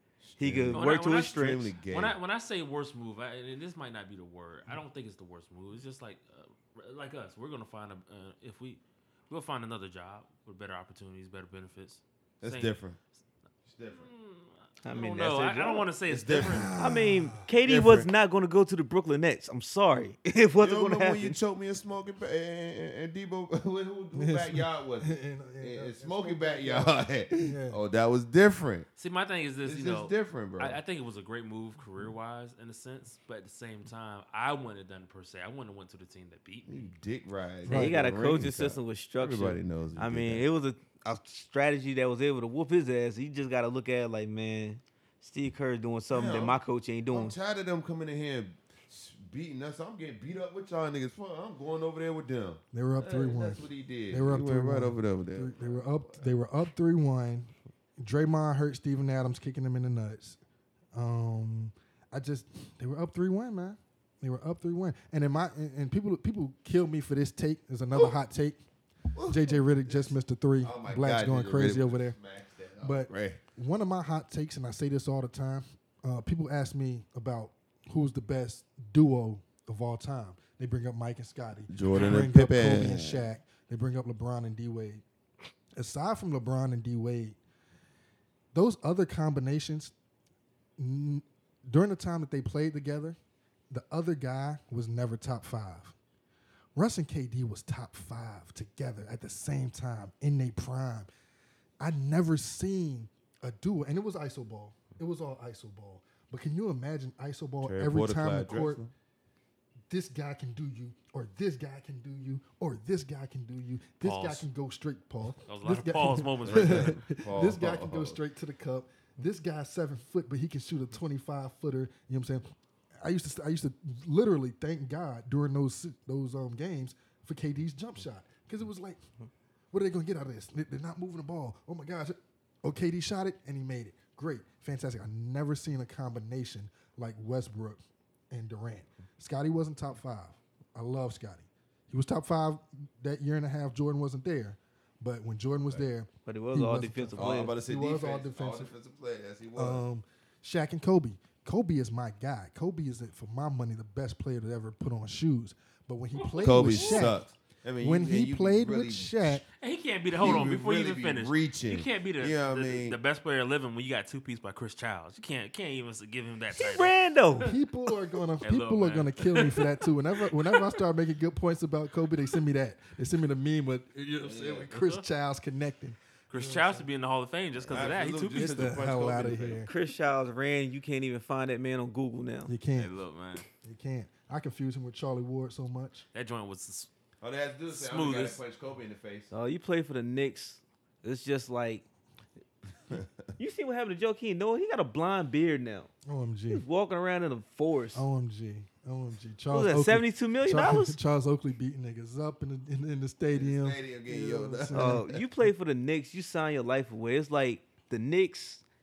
he could When I- work to when I- his strengths. Extremely gay. When I when I say worst move, I, and this might not be the word. I don't think it's the worst move. It's just like uh, like us, we're gonna find a uh, if we we'll find another job with better opportunities, better benefits. That's Same- different. It's different. I I mean, don't know. I, I that's don't want to. to say it's, It's different. different. I mean, KD was Different. not going to go to the Brooklyn Nets. I'm sorry, it you wasn't going remember to when you happen. choked me in smoking ba- and, and, and Debo who, who, who Yes. backyard was it? And- and- In- and- in and Smokey Smokey backyard. Yeah. Oh, that was different. See, my thing is this, It's you just know, different, bro. I, I think it was a great move career wise in a sense, but at the same time, I wouldn't have done it per se. I wouldn't have went to the team that beat me. you dick ride. Man, he got a Ring coaching cop. system with structure. Everybody knows. he I did mean, that. it was a, a strategy that was able to whoop his ass. You just got to look at it like, man, Steve Kerr doing something Yeah, that my coach ain't I'm doing. tired of them coming in here and s- beating us. I'm getting beat up with y'all niggas. Fuck, I'm going over there with them. They were up Hey, three one. Uh, That's what he did. They were up he went right 3-1. over there with them. Three- They were up. They were up three one. Draymond hurt Steven Adams, kicking him in the nuts. Um, I just they were up three one, man. They were up three one, and in my and, and people people killed me for this take. There's another hot take. JJ Riddick just missed a three. Oh my Black's God, going nigga, crazy really over there. smashed that up. But- Right. One of my hot takes, and I say this all the time. Uh, people ask me about who's the best duo of all time. They bring up Mike and Scotty. Jordan they and bring up Kobe Pippen. and Shaq. They bring up LeBron and D Wade. Aside from LeBron and D Wade, those other combinations n- during the time that they played together, the other guy was never top five. Russ and KD was top five together at the same time in their prime. I never seen a duo, and it was iso ball. It was all iso ball. But can you imagine iso ball Terry every Porter, time the Clyde court? Drexler. This guy can do you, or this guy can do you, or this guy can do you. This guy Pause. can go straight, Paul. That was a This lot of guy- pause moments right there. this Pause, guy can go pause. straight to the cup. This guy's seven foot, but he can shoot a twenty-five footer. You know what I'm saying? I used to, I used to literally thank God during those those um, games for KD's jump shot because it was like, what are they gonna get out of this? They- They're not moving the ball. Oh my gosh! Oh, KD shot it and he made it. Great, fantastic. I never seen a combination like Westbrook and Durant. Scotty wasn't top five. I love Scotty. He was top five that year and a half. Jordan wasn't there, but when Jordan was there, But it was He all wasn't defensive Oh, I'm players. about to say He defense. was all All defensive. defensive player. Yes, he was. um, Shaq and Kobe. Kobe is my guy. Kobe is, for my money, the best player to ever put on shoes. But when he played Kobe with Shaq, sucked. I mean, when you- he you could played really- with Shaq, And he can't be the hold He on would before really you even be finish. reaching. You can't be the, You know what I the, mean? the best player living when you got two piece by Chris Childs. You can't can't even give him that He title. ran though. people are gonna Hey, people look, are man. gonna kill me for that too. Whenever whenever I start making good points about Kobe, they send me that. They send me the meme with you know what I'm saying, with Chris Uh-huh. Childs connecting. Chris Childs should be in the Hall of Fame just because of that. He two Absolutely. piece. Get Just the to punch hell Kobe out in of the face. here. Chris Childs ran. You can't even find that man on Google now. You Hey, can't. look, man, You can't. I confuse him with Charlie Ward so much. that joint was All they had to do is Oh, say, I'm going to Smoothest. Uh, punch Kobe in the face. So you play for the Knicks. It's just like you see what happened to Joakim Noah. He got a blind beard now. OMG. He's walking around in the forest. Oh, OMG. OMG. What Charles was that Oakley- seventy-two million Charles, dollars? Charles Oakley beating niggas up in the in, in the stadium. stadium getting You know yelled what I'm at. saying? Oh, you play for the Knicks. You sign your life away. It's like the Knicks uh,